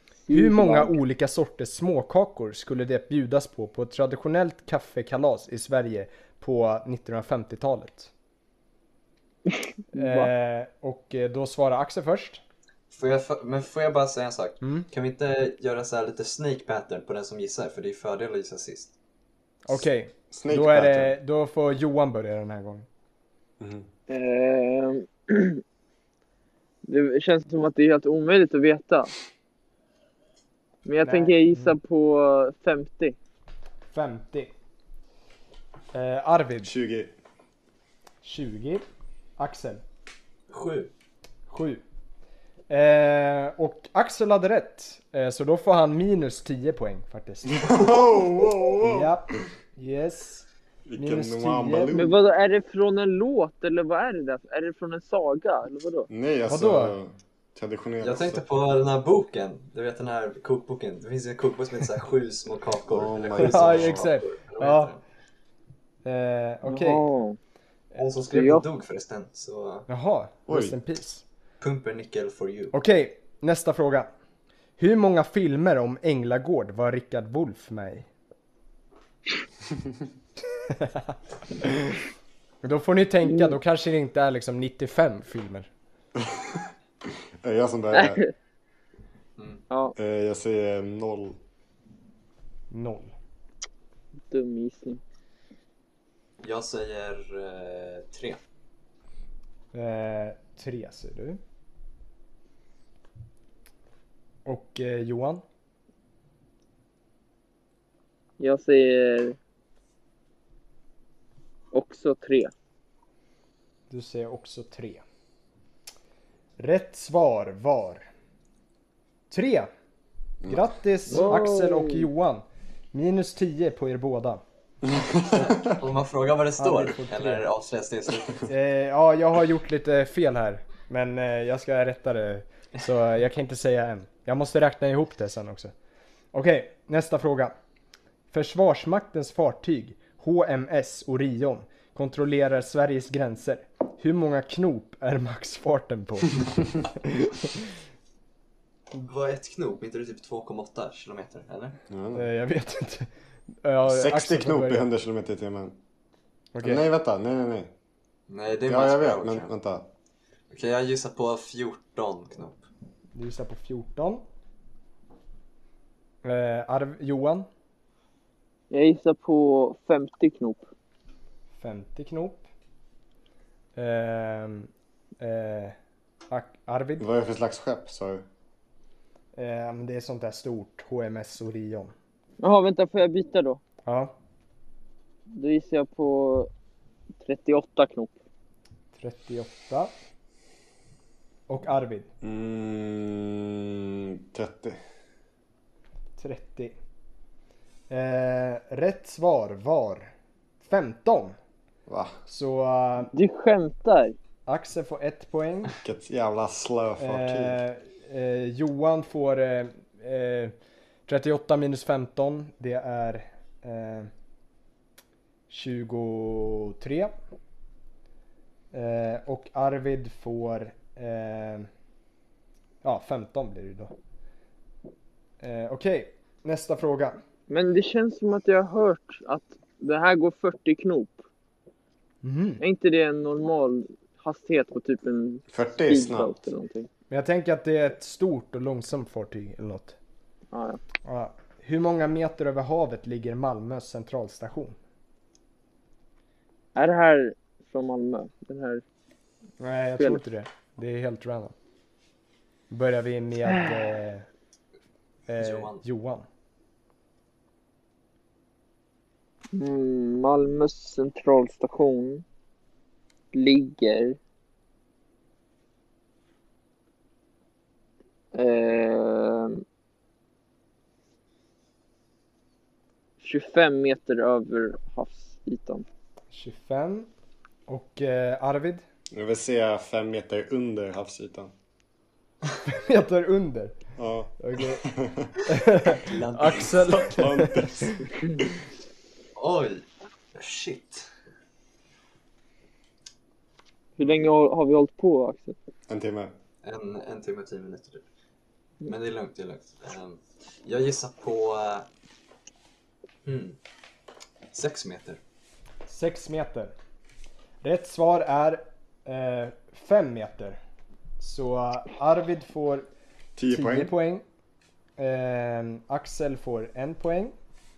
Hur många olika sorters småkakor skulle det bjudas på på ett traditionellt kaffekalas i Sverige på 1950-talet? eh, och eh, då svarar Axel först. Får jag, för- men får jag bara säga en sak? Mm. Kan vi inte göra så här lite sneak pattern på den som gissar? För det är fördel att gissa sist. Okej, Snake då, är pattern. det, då får Johan börja den här gången. Ehm, Det känns som att det är helt omöjligt att veta. Men jag Nej. Mm. tänker gissa på 50. 50. Eh, Arvid 20. 20. Axel Sju. 7. Eh, och Axel hade rätt, eh, så då får han minus 10 poäng faktiskt. Oh, wow, wow. Ja, yes. minus Vilken 10. Men wambaloo. vadå, är det från en låt eller vad är det där? Är det från en saga eller vadå? Nej, alltså. Vadå? Traditionellt. Jag tänkte på den här boken. Du vet den här kokboken. Det finns ju en kokbok som heter så här, Sju små kakor. Oh eller my sju god. små Ja, kakor, exakt. eller vad Ja. heter Eh, Okej, Ja. Hon som skrev Ja. det dog förresten, så Jaha, Oj. rest in peace. Pumpernickel for you. Okej, nästa fråga. Hur många filmer om Änglagård var Rickard Wolff med i? då får ni tänka, då kanske det inte är liksom 95 filmer. Är det Eh, jag som börjar? Ja, Eh, jag säger noll. Noll. dum gissning. Jag säger eh, tre. Eh, tre ser du. Och eh, Johan? Jag säger också tre. Du säger också tre. Rätt svar var tre. Grattis Wow. Axel och Johan. Minus 10 på er båda. Om man frågar vad det det står, får tre. eller avslöjas det i slutet? Eh, ja, jag har gjort lite fel här. Men eh, jag ska rätta det. Så eh, jag kan inte säga än. Jag måste räkna ihop det sen också. Okej, nästa fråga. Försvarsmaktens fartyg HMS Orion kontrollerar Sveriges gränser. Hur många knop är maxfarten på? Vad är ett knop? Är inte det typ 2,8 kilometer, eller? Ja. Eh, Jag vet inte. Ja, 60 Axel får knop i börja. 100 km i timmen. Okej. Nej, vänta. Nej, nej, nej. Nej, det är Ja, jag maxfart, vet, tror men vänta. Okej, jag gissar på 14 knop. Du gissar på 14. Eh, Arv, Johan, Jag gissar på 50 knop. 50 knop. Ehm, eh, Ak- Arvid, Vad är det för slags skepp, sa du? eh, men det är sånt där stort. HMS Orion. Jaha, vänta, får jag byta då? Ja, Då gissar jag på 38 knop. 38. Och Arvid, Mm, 30. 30. Eh, rätt svar var 15. Va? Så eh, Du skämtar? Axel får ett poäng. Vilket jävla slöfartyg. Eh, eh, Johan får eh, eh, 38 minus 15. Det är eh, 23. Eh, och Arvid får eh, ja, 15 blir det då. Eh, Okej, nästa fråga. Men det känns som att jag har hört att det här går 40 knop. Är inte det en normal hastighet på typ en 40 är speedboat snabbt. eller någonting? Men jag tänker att det är ett stort och långsamt fartyg eller något. Ja, ja. Ja. Hur många meter över havet ligger Malmös centralstation? Är det här från Malmö? Den här... Nej, jag Fel. tror inte det. Det är helt random. Börjar vi med eh, eh, Johan. Johan. Mm, Malmös centralstation ligger... ehm, 25 meter över havsytan. 25. Och eh, Arvid? Jag vill se 5 meter under havsytan. Meter under. Ja. Okej. Atlantis. Axel? Atlantis. Oj! Shit. Hur länge har har vi hållit på Axel? En timme. En, en timme och tio minuter typ. Men det är lugnt, det är lugnt. Ehm, jag gissar på... eh, hmm, sex meter. 6 meter. Rätt svar är 5 meter. Så eh, Arvid får 10 10 poäng. poäng. Eh, Axel får 1 poäng.